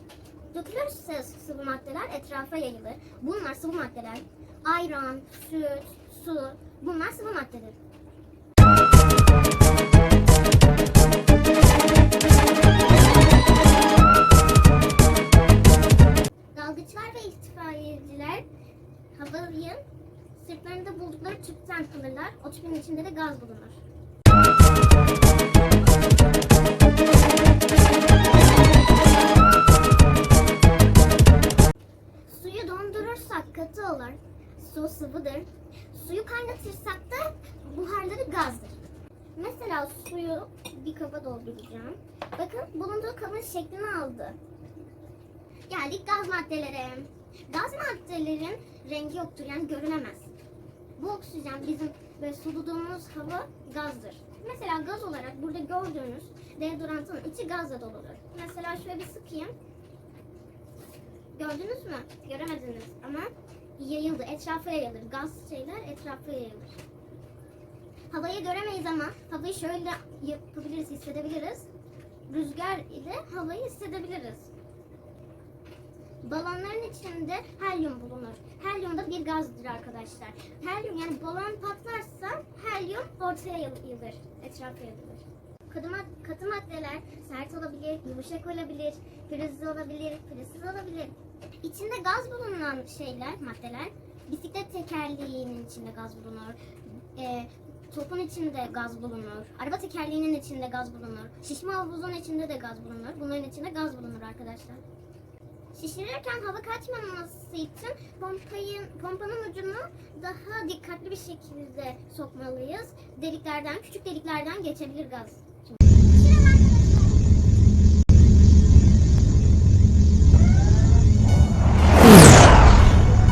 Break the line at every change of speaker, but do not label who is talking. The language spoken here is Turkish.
Dökülürse sıvı maddeler etrafa yayılır. Bunlar sıvı maddeler. Ayran, süt, su bunlar sıvı maddedir. Dalgıçlar ve itfaiyeciler havayı sırtlarında buldukları tüpten alırlar. O tüpün içinde de gaz bulunur. Suyu dondurursak katı olur. Su sıvıdır. Suyu kaynatırsak buharları gazdır. Mesela suyu bir kaba dolduracağım. Bakın bulunduğu kabın şeklini aldı. Geldik gaz maddelere. Gaz maddelerin rengi yoktur yani görünemez. Bu oksijen bizim böyle soluduğumuz hava gazdır. Mesela gaz olarak burada gördüğünüz deodorantın içi gazla doludur. Mesela şöyle bir sıkayım. Gördünüz mü? Göremediniz ama yayıldı. Etrafa yayılır. Gaz şeyler etrafa yayılır. Havayı göremeyiz ama havayı şöyle yapabiliriz, hissedebiliriz. Rüzgar ile havayı hissedebiliriz. Balonların içinde helyum bulunur. Helyum da bir gazdır arkadaşlar. Helyum yani balon patlarsa helyum ortaya yayılır, etrafa yayılır. Katı, katı maddeler sert olabilir, yumuşak olabilir, pürüzlü olabilir, pürüzsüz olabilir. İçinde gaz bulunan şeyler, maddeler, bisiklet tekerleğinin içinde gaz bulunur. Ee, topun içinde gaz bulunur. Araba tekerleğinin içinde gaz bulunur. Şişme havuzun içinde de gaz bulunur. Bunların içinde gaz bulunur arkadaşlar. Şişirirken hava kaçmaması için pompayı, pompanın ucunu daha dikkatli bir şekilde sokmalıyız. Deliklerden, küçük deliklerden geçebilir gaz.